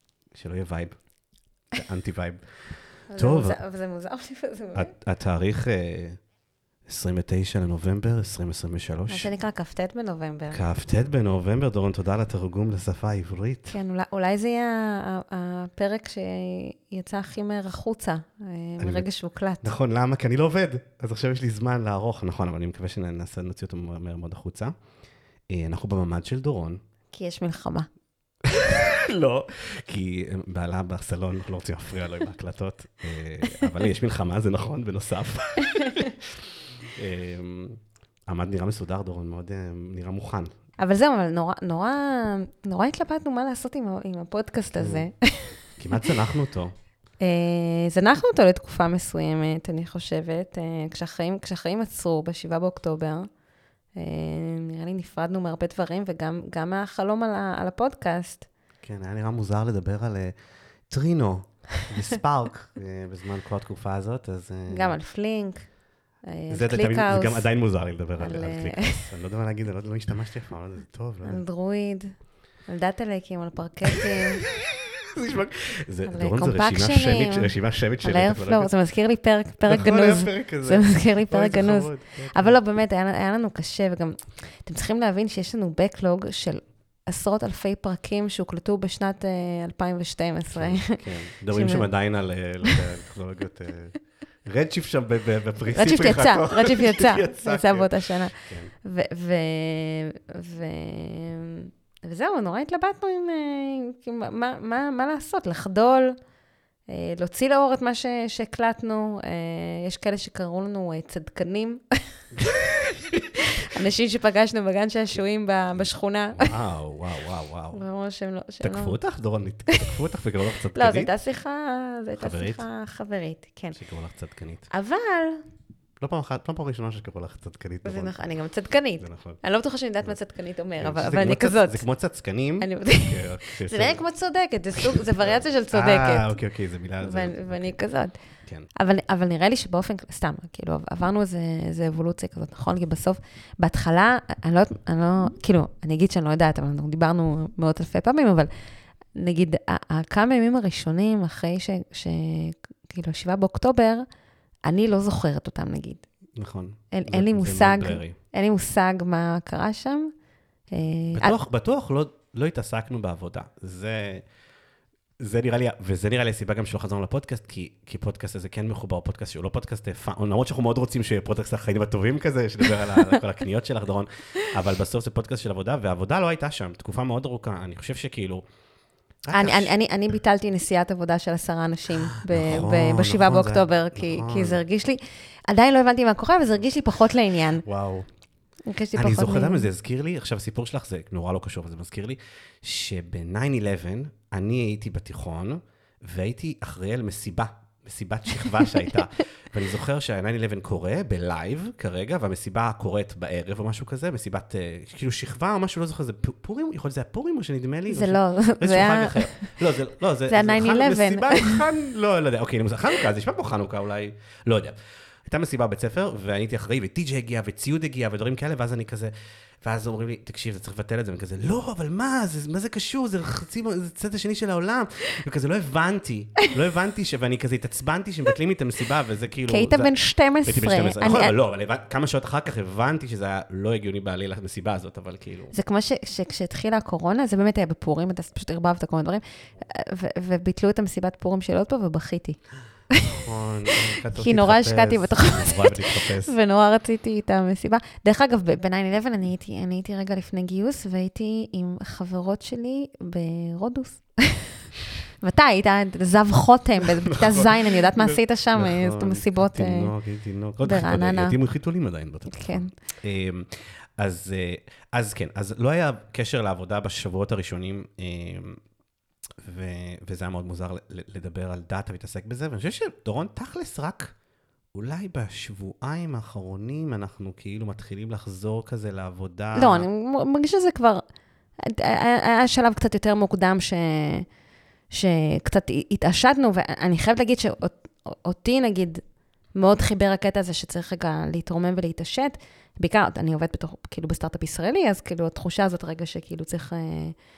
שלא יהיה וייב, זה אנטי וייב. טוב. זה מוזר- אבל זה מוזר שזה מוזר. הת- התאריך אה, 29 לנובמבר 2023. מה שנקרא כ"ט בנובמבר. כ"ט בנובמבר, דורון, תודה על התרגום לשפה העברית. כן, אולי- אולי זה יהיה הפרק שיצא הכי מהר החוצה, אה, מרגע שהוקלט. נכון, למה? כי אני לא עובד. אז עכשיו יש לי זמן לערוך, נכון, אבל אני מקווה שנעשה, נוציא אותו מהר מאוד החוצה. אה, אנחנו בממ"ד של דורון. כי יש מלחמה. לא, כי בעלה בסלון, אנחנו לא רוצים להפריע לו עם ההקלטות. אה, אבל יש מלחמה, זה נכון, בנוסף. אה, הממ"ד נראה מסודר, דורון, מאוד אה, נראה מוכן. אבל זהו, אבל נורא, נורא, נורא התלבטנו מה לעשות עם, עם הפודקאסט הזה. כמעט צנחנו אותו. אה, זנחנו אותו לתקופה מסוימת, אני חושבת, כשהחיים, כשהחיים עצרו ב-7 באוקטובר. אה, נראה לי נפרדנו מהרבה דברים, וגם גם מהחלום על, ה- על הפודקאסט. כן, היה נראה מוזר לדבר על אה, טרינו וספארק אה, בזמן כל התקופה הזאת, אז... אה, גם על פלינק, זה תמיד- גם עדיין מוזר לי לדבר על על, על קליקהאוס. אני לא יודע מה להגיד, לא- לא השתמשתי אף פעם, יודע, זה טוב, לא יודע. על דרואיד, על פרקטים, זה נשמע- זה- על דורון, זה רשימה שמית, רשימה שמית על. איירפלואו, זה מזכיר לי פרק, פרק נכון, גנוז. זה מזכיר לי פרק גנוז. אבל לא, באמת, היה, לנו קשה, וגם, אתם צריכים להבין שיש לנו backlog של עשרות אלפי פרקים שהוקלטו בשנת אה, 2012. כן, כן. מדברים שם עדיין על, אה, לא טכנולוגיות... אה, רדשיפ שם ב- ב- בפריסי רצ'יפ יצא. רצ'יפ יצא, יצא, יצא כן. באותה שנה. כן. וזהו, נורא התלבטנו עם אה, מה, לעשות, לחדול, אה, להוציא לאור את מה שהקלטנו. אה, יש כאלה שקראו לנו אה, צדקנים. אנשים שפגשנו בגן שעשועים בשכונה. וואו, וואו, וואו, וואו. ואמרו שהם לא... תקפו לא- אותך, דורון? תקפו אותך וקראו לך צדקנית? לא, זו הייתה שיחה, חברית? חברית, כן. שקראו לך צדקנית. אבל, לא פעם אחת, לא פעם ראשונה שקראו לך צדקנית. זה דורון. נכון, אני גם צדקנית. זה נכון. אני לא בטוחה שאני יודעת מה צדקנית אומר, כן, אבל אני כזאת. זה כמו צצקנים. אני- כן, זה נראה כמו צודקת, זה זה וריאציה של אה, צודקת. אוקיי, אוקיי, זה מילה... ואני- ואני כזאת. כן. אבל, אבל נראה לי שבאופן, סתם, כאילו, עברנו איזה, אבולוציה כזאת, נכון? כי בסוף, בהתחלה, אני לא, אני לא, כאילו, אני אגיד שאני לא יודעת, אבל אנחנו דיברנו מאות אלפי פעמים, אבל נגיד, ה- הכמה ימים הראשונים אחרי ש, ש... כאילו, 7 באוקטובר, אני לא זוכרת אותם, נגיד. נכון. אין, זה- אין לי מושג. אין לי מושג מה קרה שם. אה, בטוח, בטוח לא, לא התעסקנו בעבודה. זה, זה נראה לי, וזה נראה לי הסיבה גם שלא חזרנו לפודקאסט, כי, כי פודקאסט הזה כן מחובר, פודקאסט שהוא לא פודקאסט, אה, פאן, למרות שאנחנו מאוד רוצים שיהיה פודקאסט החיים הטובים כזה, שנדבר על, על כל הקניות שלך, דורון, אבל בסוף זה פודקאסט של עבודה, והעבודה לא הייתה שם, תקופה מאוד ארוכה. אני חושב שכאילו... רק אני, אני, אני, אני ביטלתי נסיעת עבודה של עשרה אנשים ב- נכון, ב- ב-7 נכון, זה- באוקטובר, כי, נכון. כי זה הרגיש לי, עדיין לא הבנתי מה קורה, אבל זה הרגיש לי פחות לעניין. וואו. אני זוכר. למה זה הזכיר לי, עכשיו הסיפור שלך זה נורא לא קשור, אבל זה מזכיר לי, שב-9-11 אני הייתי בתיכון, והייתי אחראי על מסיבה, מסיבת שכבה שהייתה. ואני זוכר שה-9-11 קורה בלייב כרגע, והמסיבה קורית בערב או משהו כזה, מסיבת, אה, כאילו שכבה או משהו, לא זוכר, זה פורים, יכול להיות שזה היה פורים או שנדמה לי? זה לא, איזשהו זה היה... לא, זה לא, זה... זה ה- חג- 9/11. מסיבה, חנ... לא, לא יודע, אוקיי, זה חנוכה, זה נשמע כמו חנוכה אולי, לא יודע. הייתה מסיבה בבית ספר, ואני הייתי אחראי, וטי.ג'יי הגיע, וציוד הגיע, ודברים כאלה, ואז אני כזה, ואז אומרים לי, תקשיב, אתה צריך לבטל את זה, ואני כזה, לא, אבל מה, זה, מה זה קשור, זה חצי, זה הצד השני של העולם. וכזה, לא הבנתי, לא הבנתי, ש... ואני כזה התעצבנתי שמבטלים לי את המסיבה, וזה כאילו... כי היית זה- בן 12. הייתי בן 12, אני- נכון, אבל לא, אבל הבנ- כמה שעות אחר כך הבנתי שזה היה לא הגיוני בעליל למסיבה הזאת, אבל כאילו... זה כמו ש- שכשהתחילה הקורונה, זה באמת היה בפורים, אתה פשוט ערבבת כל מיני דברים, ו- וביטלו את המסיבת פורים של אוטו, ובכיתי. נכון, כי נורא השקעתי להתחפש. ונורא רציתי את המסיבה. דרך אגב, ב-9-11 אני הייתי, רגע לפני גיוס, והייתי עם חברות שלי ברודוס. ואתה היית זב חותם, בכיתה ז', אני יודעת מה עשית שם, נכון. אה, תינוק, הייתי תינוק. עוד ברעננה. הייתי עם חיתולים עדיין באותה תקופה. כן. אמ, אז, אה, אז כן, אז לא היה קשר לעבודה בשבועות הראשונים, אמ, ו, וזה היה מאוד מוזר לדבר על דאטה ולהתעסק בזה, ואני חושב שדורון, תכלס רק אולי בשבועיים האחרונים אנחנו כאילו מתחילים לחזור כזה לעבודה. לא, אני מרגישה שזה כבר... היה שלב קצת יותר מוקדם ש... שקצת התעשתנו, ואני חייבת להגיד שאותי, נגיד, מאוד חיבר הקטע הזה שצריך רגע להתרומם ולהתעשת. בעיקר, אני עובדת בתוך, כאילו, בסטארט-אפ ישראלי, אז כאילו, התחושה הזאת רגע שכאילו צריך, אה,